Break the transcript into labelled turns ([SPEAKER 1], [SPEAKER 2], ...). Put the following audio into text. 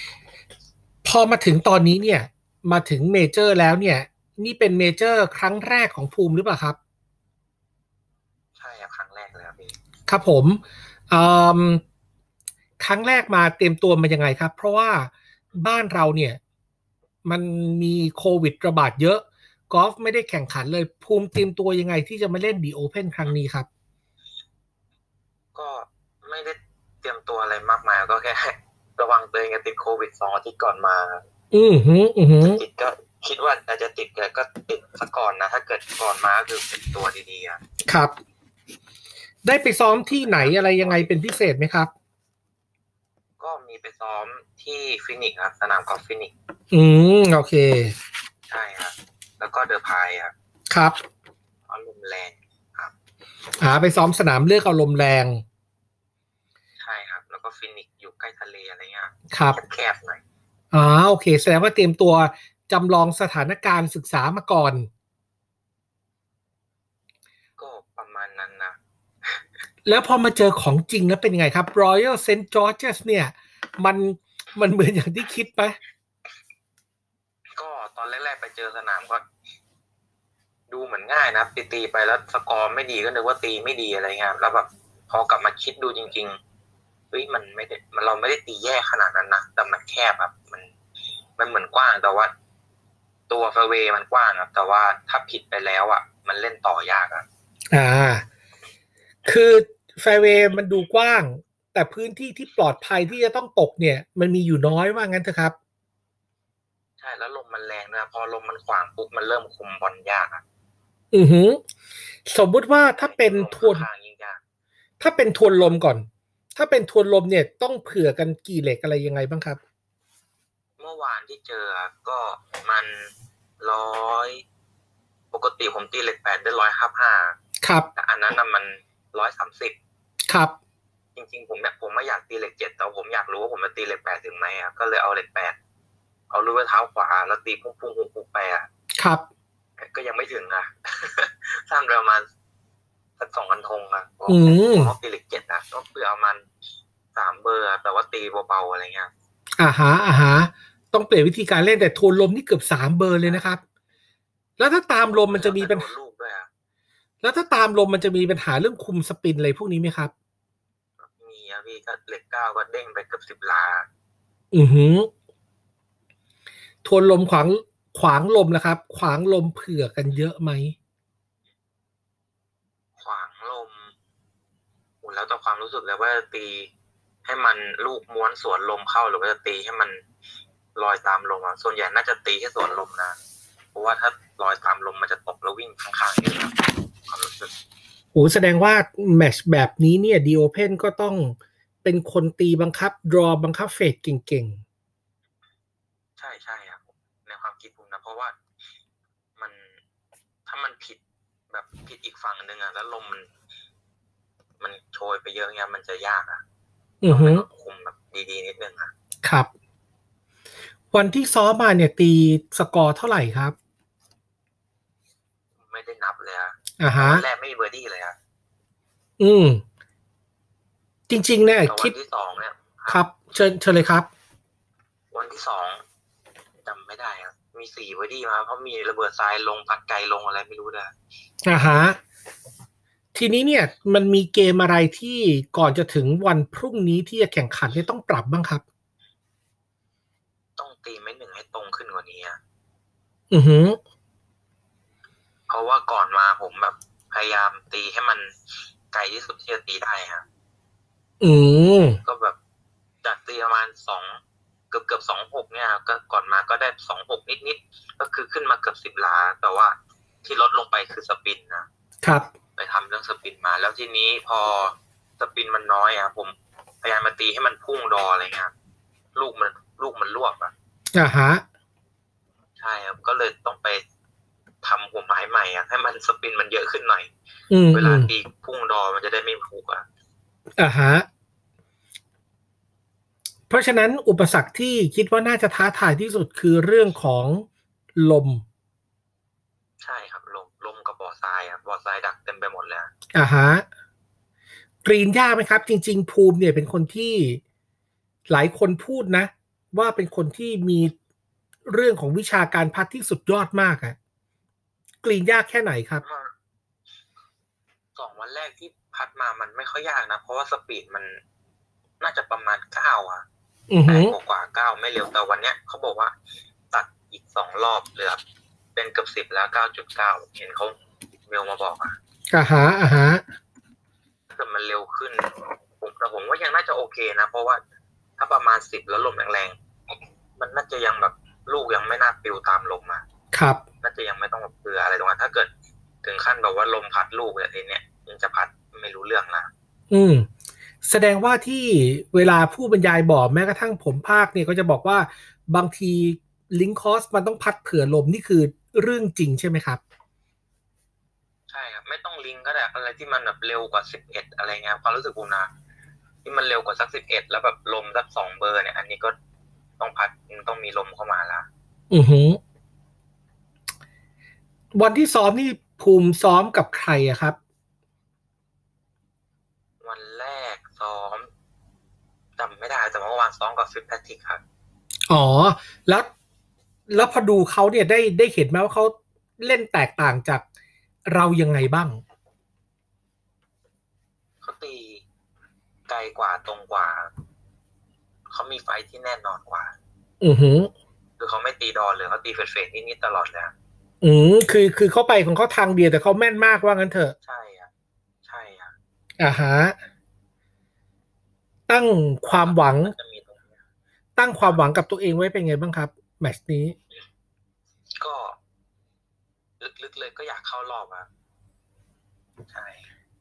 [SPEAKER 1] พอมาถึงตอนนี้เนี่ย มาถึงเมเจอร์แล้วเนี่ย นี่เป็นเมเจอร์ครั้งแรกของภูมิหรือเปล่าครับ
[SPEAKER 2] ใช่ครับครั้งแรกเลยครับพี่
[SPEAKER 1] ครับผมเอิ่มครั้งแรกมาเตรียมตัวมายังไงครับ เพราะว่าบ้านเราเนี่ย มันมีโควิดระบาดเยอะ กอล์ฟไม่ได้แข่งขันเลยภูมิเตรียมตัวยังไงที่จะมาเล่นดีโอเพนครั้งนี้ครับ
[SPEAKER 2] ก็ไม่ได้เตรียมตัวอะไรมากมายก็แค่ ระวังตัวเองจะติดโควิดสองอาทิตย์ก่อนมา
[SPEAKER 1] อือหืออือหือ
[SPEAKER 2] ติดก็คิดว่าอาจจะติดแต่ก็ติดซะก่อนนะ ถ้าเกิดก่อนมาก็คือเป็นตัวดีๆอะ
[SPEAKER 1] ครับ ได้ไปซ้อมที่ไหนอะไรยังไงเป็นพิเศษไหมครับ
[SPEAKER 2] ก็มีไปซ้อมที่ฟินิกส์ครับสนามกอล์ฟฟินิกส์
[SPEAKER 1] อืมโอเค
[SPEAKER 2] ใช่ครับแล้วก็เดอะพายครับ
[SPEAKER 1] ครับ
[SPEAKER 2] เพราะลมแรง
[SPEAKER 1] หาไปซ้อมสนามเลือกเอาลมแรง
[SPEAKER 2] ใช่ครับ แล้วก็ฟินิกส์อยู่ใกล้ทะเลอะไรเงี้ย
[SPEAKER 1] ครับ
[SPEAKER 2] แคบๆหน่อย
[SPEAKER 1] อ๋อโอเค แสดงว่าเตรียมตัวจำลองสถานการณ์ศึกษามาก่อน
[SPEAKER 2] ก็ประมาณนั้นนะ
[SPEAKER 1] แล้วพอมาเจอของจริงแล้วเป็นยังไงครับ Royal St. George's เนี่ย มันมันเหมือนอย่างที่คิดไหม
[SPEAKER 2] ก็ตอนแรกๆไปเจอสนามก็ ดูเหมือนง่ายนะตีตีๆไปแล้วสกอร์ไม่ดีก็นึกว่าตีไม่ดีอะไรเงี้ยแล้วแบบพอกลับมาคิดดูจริงๆเฮ้ยมันไม่ได้มันเราไม่ได้ตีแย่ขนาดนั้นนะแต่มันแคบแบบมัน มันเหมือนกว้างแต่ว่า ตัวเฟเวมันกว้างครับแต่ว่าถ้าผิดไปแล้วอ่ะ มันเล่นต่อยากอ่ะ
[SPEAKER 1] อ่า คือแฟเวย์มันดูกว้าง แต่พื้นที่ที่ปลอดภัยที่จะต้องตกเนี่ย มันมีอยู่น้อยว่างั้นเถอะครับ
[SPEAKER 2] ใช่แล้วลมมันแรงนะพอลมมันขวางปุ๊บมันเริ่มคุมบอลยากอะ
[SPEAKER 1] อือหือ สมมุติว่าถ้าเป็นทวน
[SPEAKER 2] ลมข้างๆยิ่งยาก
[SPEAKER 1] ถ้าเป็นทวนลมก่อน ถ้าเป็นทวนลมเนี่ยต้องเผื่อกันกี่เหล็กอะไรยังไงบ้างครับ
[SPEAKER 2] เมื่อวานที่เจอครับก็มันร้อยปกติผมตีเหล็กแปดได้ร้อยห้าห้า
[SPEAKER 1] ครับ
[SPEAKER 2] แต่อันนั้นน่ะมัน ร้อยสามสิบ
[SPEAKER 1] ครับ
[SPEAKER 2] จริง ๆ ผมเนี่ยผมไม่อยากตีเหล็กเจ็ดแต่ผมอยากรู้ว่าผมจะตีเหล็กแปดถึงไหมอะก็เลยเอาเหล็กแปดเอาลูกกระเท้าขวาแล้วตีพุ่งพุ่งพุ่งพุ่งไปอ่ะ
[SPEAKER 1] ครับ
[SPEAKER 2] ก็ยังไม่ถึงอ่ะ สั้นไปประมาณสักสองพันธงอ่ะผม
[SPEAKER 1] อืม
[SPEAKER 2] ผมว่าตีเหล็กเจ็ดนะต้องเปื่อประมาณสามเบอร์อะแต่ว่าตีเบาๆอะไรเงี้ย
[SPEAKER 1] อ่าฮะอ่าฮะต้องเปลี่ยนวิธีการเล่นแต่โทนลมนี่เกือบสามเบอร์เลยนะครับ แล้วถ้าตามลมมันจะมีปัญหา
[SPEAKER 2] โดลูกด้วยอะ
[SPEAKER 1] แล้วถ้าตามลมมันจะมีปัญหาเรื่องคุมสปินอะไรพวกนี้ไหมครับ
[SPEAKER 2] มีอะพี่ถ้าเหล็กเก้าก็เด้งไปเกือบสิบ10ลา
[SPEAKER 1] อือหือทวนลมขวางขวางลมนะครับ ขวางลมเผื่อกันเยอะไหม
[SPEAKER 2] ขวางลมโหแล้วแต่ความรู้สึกเลยว่าจะตีให้มันลูกม้วนสวนลมเข้าหรือว่าจะตีให้มันลอยตามลมอะส่วนใหญ่น่าจะตีแค่สวนลมนะเพราะว่าถ้าลอยตามลมมันจะตกแล้ววิ่งข้างๆเยอะนะความรู้สึก
[SPEAKER 1] โอ้แสดงว่าแมตชแบบนี้เนี่ยดีโอเพนก็ต้องเป็นคนตีบังคับ ดรอบังคับเฟดเก่ง
[SPEAKER 2] ใช่ใช่ครับในความคิดผมนะเพราะว่ามันถ้ามันผิดแบบผิดอีกฝั่งหนึ่งอะแล้วลมมันมันโชยไปเยอะเงี้ยมันจะยากอะ
[SPEAKER 1] ๆ อือหือ
[SPEAKER 2] คุมแบบดีๆนิดนึงอ่ะ
[SPEAKER 1] ครับ วันที่ซ้อมมาเนี่ยตีสกอร์เท่าไหร่ครับ
[SPEAKER 2] ไม่ได้นับเลยอ่ะ
[SPEAKER 1] อ่าฮะ
[SPEAKER 2] แรกไม่มีเบอร์ดี้เลยอ่ะ
[SPEAKER 1] อืม จริง ๆ เนี่ย
[SPEAKER 2] แต่วั
[SPEAKER 1] คิด
[SPEAKER 2] นที่สองเนี่ย
[SPEAKER 1] ครับ เชิญเชิญเลยครับ
[SPEAKER 2] วันที่สองจำไม่ได้อ่ะมีสี่เบอร์ดี้มาเพราะมีระเบิดทรายลงพัดไกลลงอะไรไม่รู้เลยอะ
[SPEAKER 1] อ่าฮะ ทีนี้เนี่ย มันมีเกมอะไรที่ก่อนจะถึงวันพรุ่งนี้ที่จะแข่งขันเนี่ยต้องปรับบ้างครับ
[SPEAKER 2] ต้องตีไม่หนึ่งให้ตรงขึ้นกว่านี้อ่ะ
[SPEAKER 1] อือหือ
[SPEAKER 2] เพราะว่าก่อนมาผมแบบพยายามตีให้มันไกลที่สุดที่จะตีได้ฮะ
[SPEAKER 1] อืม
[SPEAKER 2] ก็แบบจากตีประมาณสองเกือบเกือบสองหกเนี่ยก็ก่อนมาก็ได้สองหกนิดๆก็คือขึ้นมาเกือบสิบล้าแต่ว่าที่ลดลงไปคือสปินนะ
[SPEAKER 1] ครับ
[SPEAKER 2] ไปทำเรื่องสปินมา แล้วทีนี้พอสปินมันน้อยอ่ะ ผมพยายามมาตีให้มันพุ่งดออะไรเงี้ยลูกมันลูกมันลวกอ่ะ
[SPEAKER 1] อ่าฮะ
[SPEAKER 2] ใช่ครับก็เลยต้องไปทำหัวไม้ใหม่อ่ะให้มันสปินมันเยอะขึ้นหน่อย
[SPEAKER 1] อืม
[SPEAKER 2] เว
[SPEAKER 1] อื
[SPEAKER 2] ลาม ตีพุ่งดอมันจะได้ไม่พุกอ่ะ
[SPEAKER 1] อ่าฮะ เพราะฉะนั้นอุปสรรคที่คิดว่าน่าจะท้าทายที่สุดคือเรื่องของลม
[SPEAKER 2] ใช่ครับลมลมกับบ่อทรายอ่ะบ่อทรายดักเต็มไปหมดเลยอะ
[SPEAKER 1] อ่าฮะกรีนยากไหมครับ จริง ๆ ภูมิเนี่ยเป็นคนที่หลายคนพูดนะ ว่าเป็นคนที่มีเรื่องของวิชาการพัดที่สุดยอดมากอะกรีนยากแค่ไหนครับ
[SPEAKER 2] เมื่อสองวันแรกที่พัดมามันไม่ค่อยยากนะเพราะว่าสปีดมันน่าจะประมาณเก้าอ่ะ
[SPEAKER 1] อือ
[SPEAKER 2] แป
[SPEAKER 1] หื
[SPEAKER 2] ด
[SPEAKER 1] อก
[SPEAKER 2] ว่ากว่าเก้าไม่เร็วแต่วันเนี้ยเขาบอกว่า ตัดอีกสองรอบเหลือเป็นเกือบสิบแล้วเก้าจุดเก้าเห็นเขาเมลมาบอกอะ
[SPEAKER 1] อ่าฮะอ่าฮะ
[SPEAKER 2] ถ้าเกิดมันเร็วขึ้น ผมแต่ผมว่ายังน่าจะโอเคนะ เพราะว่าถ้าประมาณสิบแล้วลมแรงๆ มันน่าจะยังแบบลูกยังไม่น่าปลิวตามลมอะ
[SPEAKER 1] ครับ
[SPEAKER 2] น่าจะยังไม่ต้องแบบเบื่ออะไรตรงนั้นถ้าเกิดถึงขั้นแบบว่าลมพัดลูกอะไรเนี่ยมันจะพัดไม่รู้เรื่องนะ
[SPEAKER 1] อืม แสดงว่าที่เวลาผู้บรรยายบอกแม้กระทั่งผมภาคเนี่ยก็จะบอกว่าบางทีลิงคอสมันต้องพัดเผื่อลมนี่คือเรื่องจริงใช่ไหมครับ
[SPEAKER 2] ใช่ครับไม่ต้องลิงก์ก็ได้อะไรที่มันแบบเร็วกว่าสิบเอ็ดอะไรเงี้ยความรู้สึกผมนะ ที่มันเร็วกว่าสักสิบเอ็ดแล้วแบบลมสักสองเบอร์เนี่ย อันนี้ก็ต้องพัดต้องมีลมเข้ามาละ
[SPEAKER 1] อือหือ วันที่ซ้อมนี่ภูมิซ้อมกับใครอะครับ
[SPEAKER 2] วันแรกซ้อมจำไม่ได้แต่เมื่อวานซ้อมกับฟิปแพทริกครับ
[SPEAKER 1] อ๋อ แล้วแล้วพอดูเขาเนี่ยได้ได้เห็นไหมว่าเขาเล่นแตกต่างจากเรายังไงบ้าง
[SPEAKER 2] เขาตีไกลกว่าตรงกว่าเขามีไฟที่แน่นอนกว่า
[SPEAKER 1] อือหือ
[SPEAKER 2] คือเขาไม่ตีดอนเลยเขาตีเฟดเฟดๆนิดๆตลอดเลยอะ
[SPEAKER 1] อืมคือคือเข้าไปของเขาทางเดียวแต่เขาแม่นมากว่างั้นเถอะ
[SPEAKER 2] ใช่อ่ะ ใช่อ่ะ
[SPEAKER 1] อ่าฮะตั้งความหวัง
[SPEAKER 2] จะมีตรงเนี้ย
[SPEAKER 1] ตั้งความหวังกับตัวเองไว้เป็นไงบ้างครับ แมตช์นี้
[SPEAKER 2] ก็ลึกๆเลยก็อยากเข้ารอบอ่ะใช่